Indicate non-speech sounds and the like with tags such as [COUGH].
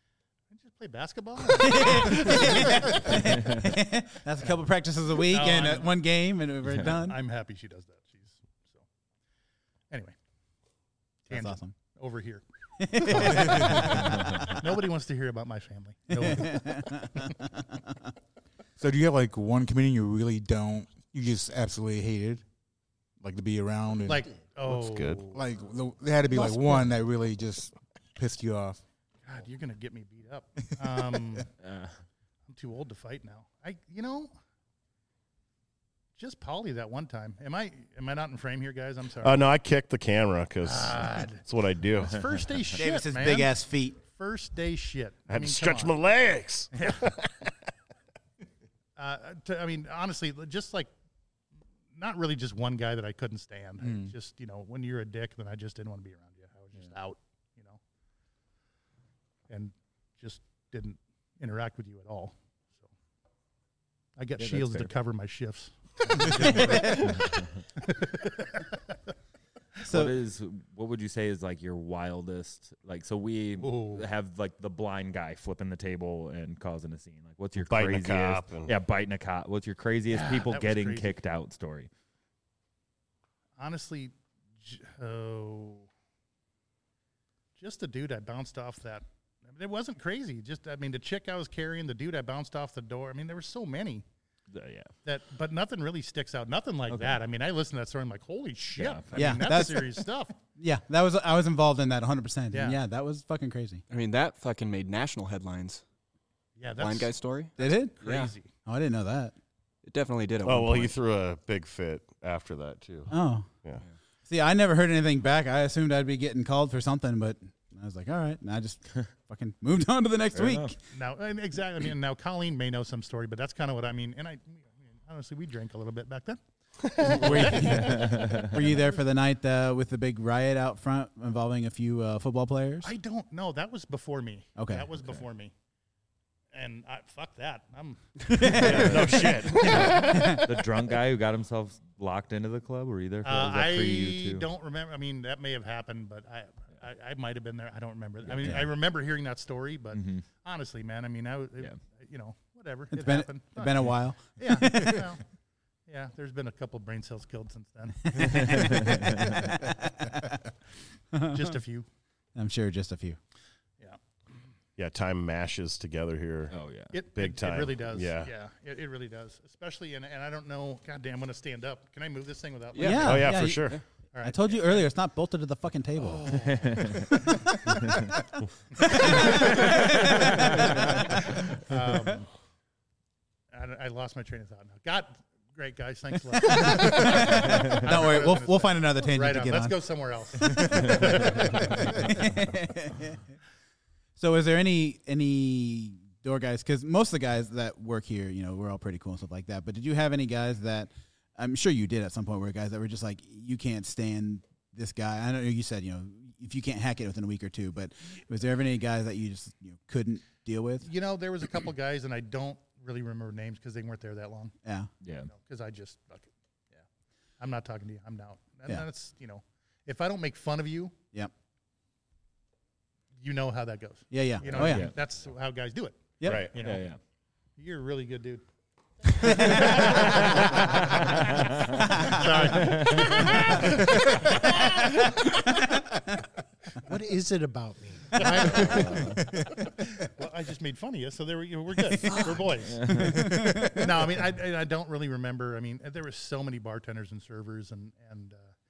I just play [LAUGHS] basketball [LAUGHS] [LAUGHS] That's a couple practices a week No, and uh, I'm- one game, and we're done. i'm happy she does that she's so anyway That's tangent awesome. over here [LAUGHS] nobody wants to hear about my family no one. So do you have like one comedian you really don't, you just absolutely hated, like to be around? And, like oh good. like the, there had to be like Must one that really just pissed you off. god you're gonna get me beat up um [LAUGHS] Uh, I'm too old to fight now. I, you know, just Polly that one time. Am I, am I not in frame here, guys? I'm sorry. Uh, no, I kicked the camera because God. that's what I [LAUGHS] do. It's [LAUGHS] first day shit, Davis's man. big ass feet. First day shit. I had mean, to come stretch on. my [LAUGHS] legs. Uh, to, I mean, honestly, just like, not really just one guy that I couldn't stand. I Hmm. just you know, when you're a dick, then I just didn't want to be around you. I was just out, you know, and just didn't interact with you at all. So I got Yeah, that's shields to fair. cover my shifts. what So is what would you say is like your wildest like so we Ooh. have like the blind guy flipping the table and causing a scene like what's your Biting a craziest cop and- yeah biting a cop what's your craziest people that was getting crazy. kicked out story [LAUGHS] honestly, j- oh, just the dude I bounced off that. I mean, it wasn't crazy. Just I mean, the chick I was carrying, the dude I bounced off the door. I mean, there were so many Uh, yeah that, but nothing really sticks out. Nothing like that. I mean, I listened to that story. I'm like, holy shit! Yeah. I Yeah, mean, that's, that's- serious stuff. yeah, that was I was involved in that 100. percent Yeah. Yeah, yeah, that was fucking crazy. I mean, that fucking made national headlines. Yeah, that's Blind guy story. Did it? Yeah. crazy. Oh, I didn't know that. It definitely did. At Oh one well, point. he threw a big fit after that too. Oh, Yeah. See, I never heard anything back. I assumed I'd be getting called for something, but And I was like, all right. And I [LAUGHS] just fucking moved on to the next Fair week. [LAUGHS] enough. Now, and exactly. I mean, now Colleen may know some story, but that's kind of what I mean. And I, I mean, honestly, we drank a little bit back then. [LAUGHS] Were you there for the night uh, with the big riot out front involving a few uh, football players? I don't know. That was before me. Okay, that was before me. And I, fuck that. I'm [LAUGHS] no shit. the drunk guy who got himself locked into the club. Were you there? For Uh, that? Was that pre you I too? don't remember. I mean, that may have happened, but I, I, I might have been there. I don't remember. I mean, I remember hearing that story, but Mm-hmm. honestly, man, I mean, I, was- it, Yeah. you know, whatever. It's it been happened. it's been a while. yeah. [LAUGHS] [LAUGHS] well, yeah. There's been a couple brain cells killed since [LAUGHS] [LAUGHS] then. Just a few. I'm sure just a few. Yeah, time mashes together here. Oh yeah. It, Big it- time. It really does. Yeah. Yeah. Yeah. It, it really does. Especially, and, and I don't know. God damn, I'm going to stand up. Can I move this thing without? Yeah. Oh yeah, for you- sure. All I right. told you earlier, it's not bolted to the fucking table. um, [LAUGHS] I, I lost my train of thought now. God, great guys, thanks a lot. I [LAUGHS] [LAUGHS] Don't worry, what I was we'll gonna we'll say. find another tangent Right to on. get Let's on. go [LAUGHS] somewhere else. [LAUGHS] so is there any any door guys because most of the guys that work here you know we're all pretty cool and stuff like that but did you have any guys that i'm sure you did at some point where guys that were just like you can't stand this guy i know you said you know if you can't hack it within a week or two but was there ever any guys that you just you know, couldn't deal with you know, there was a couple guys, and I don't really remember names because they weren't there that long. yeah Yeah. Because I just, fuck it. yeah, I'm not talking to you. I'm out. And Yeah. that's you know, if I don't make fun of you, Yep. you know how that goes. yeah yeah You know, oh yeah yeah. that's how guys do it. Yep. Right. You know, Yeah. Yeah. you're a really good dude. What is it about me? [LAUGHS] Well, I just made fun of you, so there we, we're [LAUGHS] good. we're boys. no, I mean, I, and I don't really remember. I mean, there were so many bartenders and servers and and uh,